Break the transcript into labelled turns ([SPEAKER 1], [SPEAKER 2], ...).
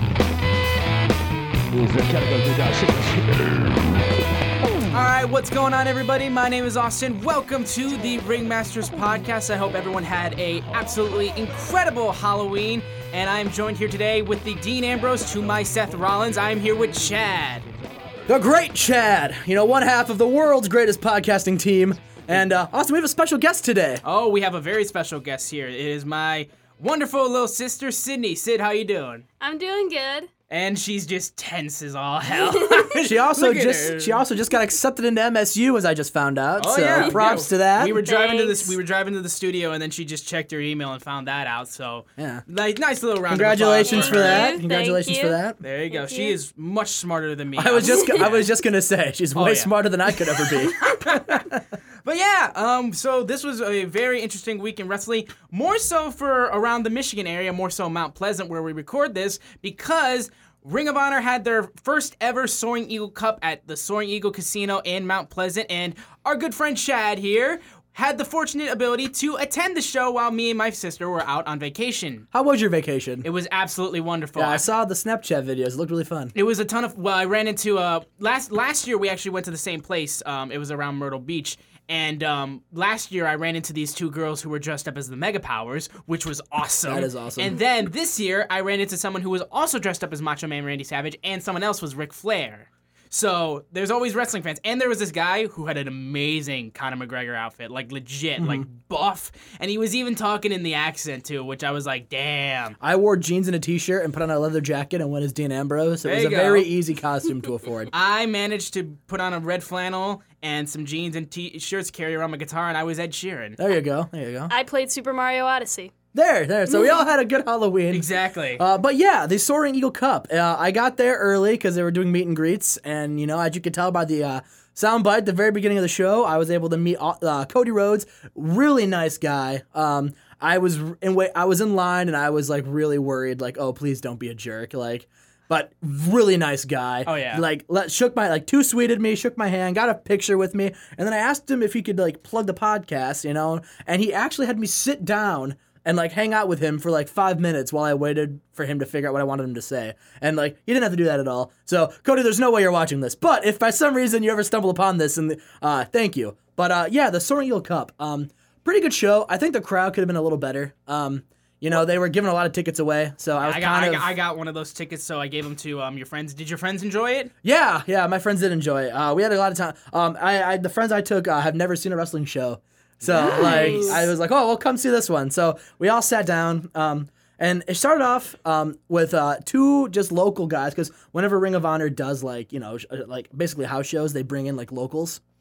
[SPEAKER 1] All right, what's going on, everybody? My name is Austin. Welcome to the Ringmasters podcast. I hope everyone had a absolutely incredible Halloween, and I am joined here today with the Dean Ambrose to my Seth Rollins. I am here with Chad.
[SPEAKER 2] The Great Chad, you know, one half of the world's greatest podcasting team. And uh, Austin, we have a special guest today.
[SPEAKER 1] Oh, we have a very special guest here. It is my wonderful little sister, Sydney. Sid, how you doing?
[SPEAKER 3] I'm doing good.
[SPEAKER 1] And she's just tense as all hell.
[SPEAKER 2] She also
[SPEAKER 1] Oh, Look at
[SPEAKER 2] just
[SPEAKER 1] her.
[SPEAKER 2] she also just got accepted into MSU, as I just found out.
[SPEAKER 1] Oh,
[SPEAKER 2] so
[SPEAKER 1] yeah.
[SPEAKER 2] props to that.
[SPEAKER 1] We were driving to this.
[SPEAKER 3] Thanks.
[SPEAKER 1] We were driving to the studio, and then she just checked her email and found that out. So
[SPEAKER 2] Yeah.
[SPEAKER 1] like nice little round. of applause
[SPEAKER 2] Congratulations
[SPEAKER 1] her.
[SPEAKER 2] for that.
[SPEAKER 3] Thank you,
[SPEAKER 2] Congratulations
[SPEAKER 3] thank
[SPEAKER 2] for
[SPEAKER 3] you.
[SPEAKER 2] that.
[SPEAKER 1] There you go.
[SPEAKER 3] Thank
[SPEAKER 1] She
[SPEAKER 3] you.
[SPEAKER 1] is much smarter than me.
[SPEAKER 2] I was just I was just gonna say she's way
[SPEAKER 1] Oh, yeah.
[SPEAKER 2] smarter than I could ever be.
[SPEAKER 1] But yeah, um, so this was a very interesting week in wrestling, more so for around the Michigan area, more so Mount Pleasant where we record this, because Ring of Honor had their first ever Soaring Eagle Cup at the Soaring Eagle Casino in Mount Pleasant, and our good friend Chad here had the fortunate ability to attend the show while me and my sister were out on vacation.
[SPEAKER 2] How was your vacation?
[SPEAKER 1] It was absolutely wonderful.
[SPEAKER 2] Yeah, I saw the Snapchat videos. It looked really fun.
[SPEAKER 1] It was a ton of. Well, I ran into uh last last year we actually went to the same place. Um, it was around Myrtle Beach, and um, last year I ran into these two girls who were dressed up as the Mega Powers, which was awesome.
[SPEAKER 2] That is awesome.
[SPEAKER 1] And then this year I ran into someone who was also dressed up as Macho Man Randy Savage, and someone else was Ric Flair. So there's always wrestling fans, and there was this guy who had an amazing Conor McGregor outfit, like legit, like
[SPEAKER 2] Mm-hmm.
[SPEAKER 1] buff, and he was even talking in the accent too, which I was like, damn.
[SPEAKER 2] I wore jeans and a t-shirt and put on a leather jacket and went as Dean Ambrose. It was
[SPEAKER 1] you
[SPEAKER 2] a
[SPEAKER 1] go.
[SPEAKER 2] very easy costume to afford.
[SPEAKER 1] I managed to put on a red flannel and some jeans and t-shirts, carry around my guitar, and I was Ed Sheeran.
[SPEAKER 2] There you go. There you go.
[SPEAKER 3] I played Super Mario Odyssey.
[SPEAKER 2] There, there.
[SPEAKER 1] Mm.
[SPEAKER 2] So we all had a good Halloween.
[SPEAKER 1] Exactly.
[SPEAKER 2] Uh, but yeah, the Soaring Eagle Cup. Uh, I got there early because they were doing meet and greets, and you know, as you could tell by the uh, soundbite at the very beginning of the show, I was able to meet uh, uh, Cody Rhodes, really nice guy. Um, I was r- in wait, I was in line, and I was like really worried, like, oh, please don't be a jerk, like. But really nice guy.
[SPEAKER 1] Oh, yeah.
[SPEAKER 2] Like let, shook my like too sweeted me, shook my hand, got a picture with me, and then I asked him if he could like plug the podcast, you know, and he actually had me sit down and like hang out with him for like five minutes while I waited for him to figure out what I wanted him to say. And like he didn't have to do that at all. So Cody, there's no way you're watching this. But if by some reason you ever stumble upon this, and uh, thank you. But uh, yeah, the Soaring Eagle Cup, um, pretty good show. I think the crowd could have been a little better. Um, you know, they were giving a lot of tickets away, so I was
[SPEAKER 1] I got,
[SPEAKER 2] kind
[SPEAKER 1] I,
[SPEAKER 2] of
[SPEAKER 1] got, I got one of those tickets, so I gave them to um, your friends. Did your friends enjoy it?
[SPEAKER 2] yeah, yeah. My friends did enjoy it. Uh, we had a lot of time. Um, I, I the friends I took uh, have never seen a wrestling show, so like I was like, oh, well, come see this one. So we all sat down. Um, and it started off um, with uh, two just local guys because whenever Ring of Honor does like you know sh- uh, like basically house shows, they bring in like locals.